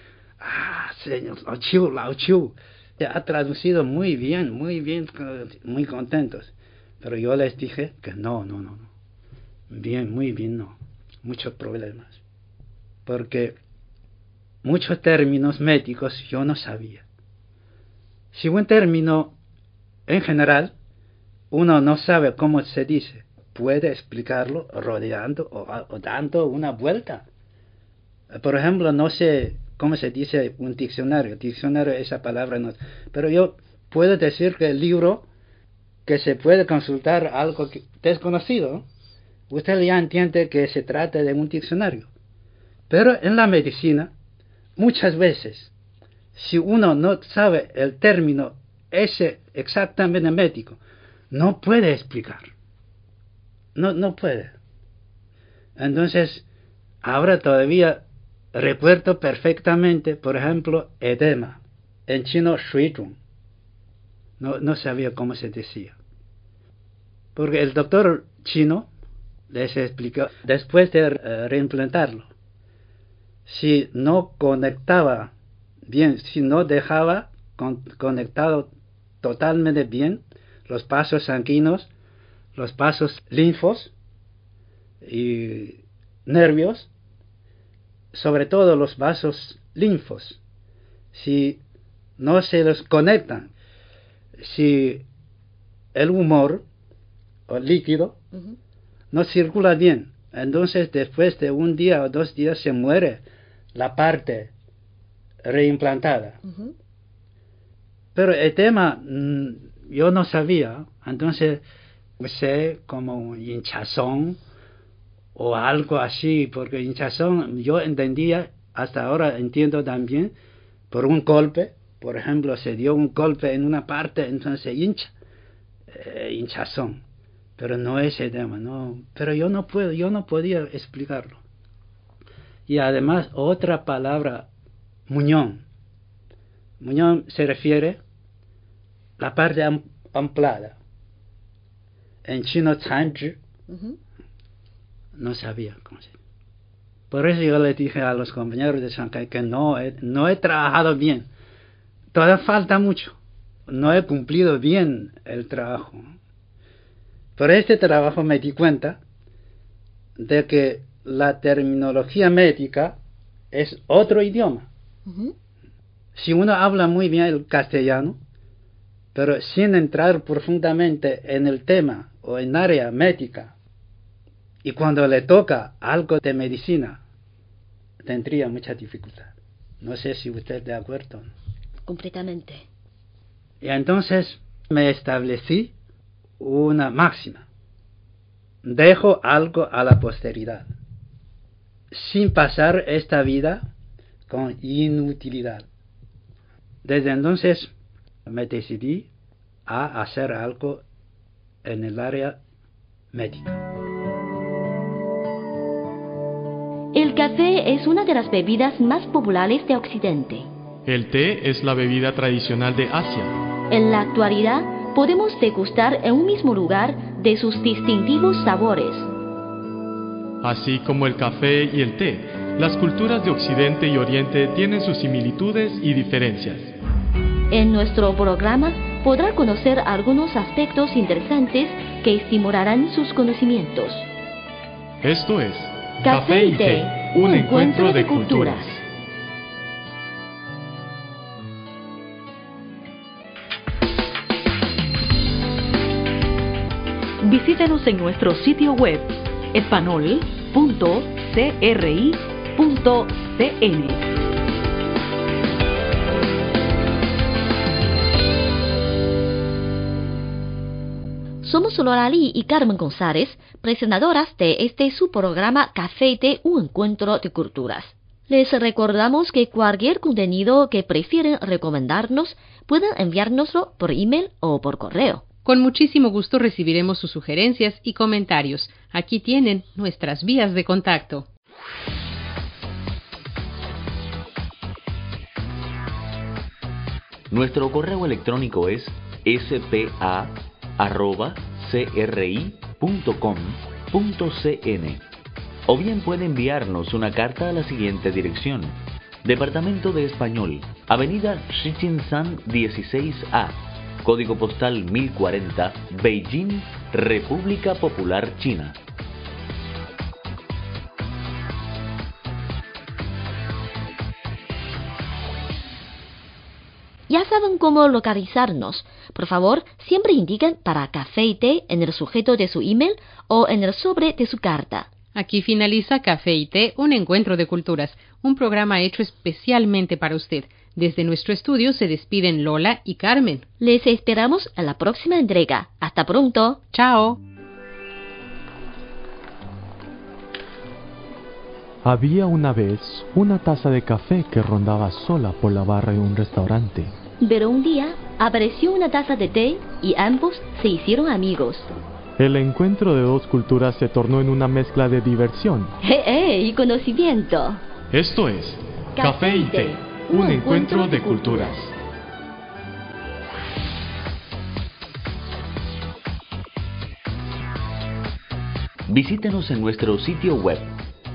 ah, señor, Lao Chiu, Lao Chiu, ha traducido muy bien, muy bien, muy contentos. Pero yo les dije que no, no, no, no. Bien, muy bien, no. Muchos problemas. Porque muchos términos médicos yo no sabía. Si un término en general uno no sabe cómo se dice, puede explicarlo rodeando o, o dando una vuelta. Por ejemplo, no sé ¿cómo se dice un diccionario? Diccionario, esa palabra no. Pero yo puedo decir que el libro que se puede consultar algo desconocido, usted ya entiende que se trata de un diccionario. Pero en la medicina, muchas veces, si uno no sabe el término ese exactamente médico, no puede explicar. No, no puede. Entonces, ahora todavía recuerdo perfectamente, por ejemplo, edema. En chino, shuizhong. No, no sabía cómo se decía. Porque el doctor chino les explicó, después de eh, reimplantarlo, si no conectaba bien, si no dejaba conectado totalmente bien los pasos sanguíneos, los pasos linfos y nervios, sobre todo los vasos linfos, si no se los conectan, si el humor o líquido no circula bien, entonces después de un día o dos días se muere la parte reimplantada. Pero el tema mm, yo no sabía, entonces sé como hinchazón o algo así, porque hinchazón yo entendía, hasta ahora entiendo también, por un golpe, por ejemplo, se dio un golpe en una parte, entonces hincha, eh, hinchazón, pero no ese tema, no, pero yo no puedo, yo no podía explicarlo. Y además otra palabra, muñón. Muñón se refiere la parte amplada. En chino, no sabía cómo se Por eso yo le dije a los compañeros de Shanghai que no he, no he trabajado bien. Todavía falta mucho. No he cumplido bien el trabajo. Por este trabajo me di cuenta de que la terminología médica es otro idioma. Si uno habla muy bien el castellano, pero sin entrar profundamente en el tema o en área médica, y cuando le toca algo de medicina, tendría mucha dificultad. No sé si usted de acuerdo. Completamente. Y entonces me establecí una máxima. Dejo algo a la posteridad, sin pasar esta vida con inutilidad. Desde entonces me decidí a hacer algo en el área médica. El café es una de las bebidas más populares de Occidente. El té es la bebida tradicional de Asia. En la actualidad, podemos degustar en un mismo lugar de sus distintivos sabores. Así como el café y el té, las culturas de Occidente y Oriente tienen sus similitudes y diferencias. En nuestro programa podrá conocer algunos aspectos interesantes que estimularán sus conocimientos. Esto es Café y Té, un encuentro de culturas. Visítenos en nuestro sitio web espanol.cri.cn. Somos Lorali y Carmen González, presentadoras de este su programa Café de un encuentro de culturas. Les recordamos que cualquier contenido que prefieren recomendarnos pueden enviárnoslo por email o por correo. Con muchísimo gusto recibiremos sus sugerencias y comentarios. Aquí tienen nuestras vías de contacto. Nuestro correo electrónico es spa cri.com.cn o bien puede enviarnos una carta a la siguiente dirección. Departamento de Español, Avenida Shichinsan 16A, Código Postal 1040, Beijing, República Popular China. Cómo localizarnos. Por favor, siempre indiquen para café y té en el sujeto de su email o en el sobre de su carta. Aquí finaliza Café y Té, un encuentro de culturas, un programa hecho especialmente para usted. Desde nuestro estudio se despiden Lola y Carmen. Les esperamos en la próxima entrega. Hasta pronto. Chao. Había una vez una taza de café que rondaba sola por la barra de un restaurante. Pero un día apareció una taza de té y ambos se hicieron amigos. El encuentro de dos culturas se tornó en una mezcla de diversión. ¡Eh, eh! Y conocimiento. Esto es Café y Té, un encuentro de culturas. Visítenos en nuestro sitio web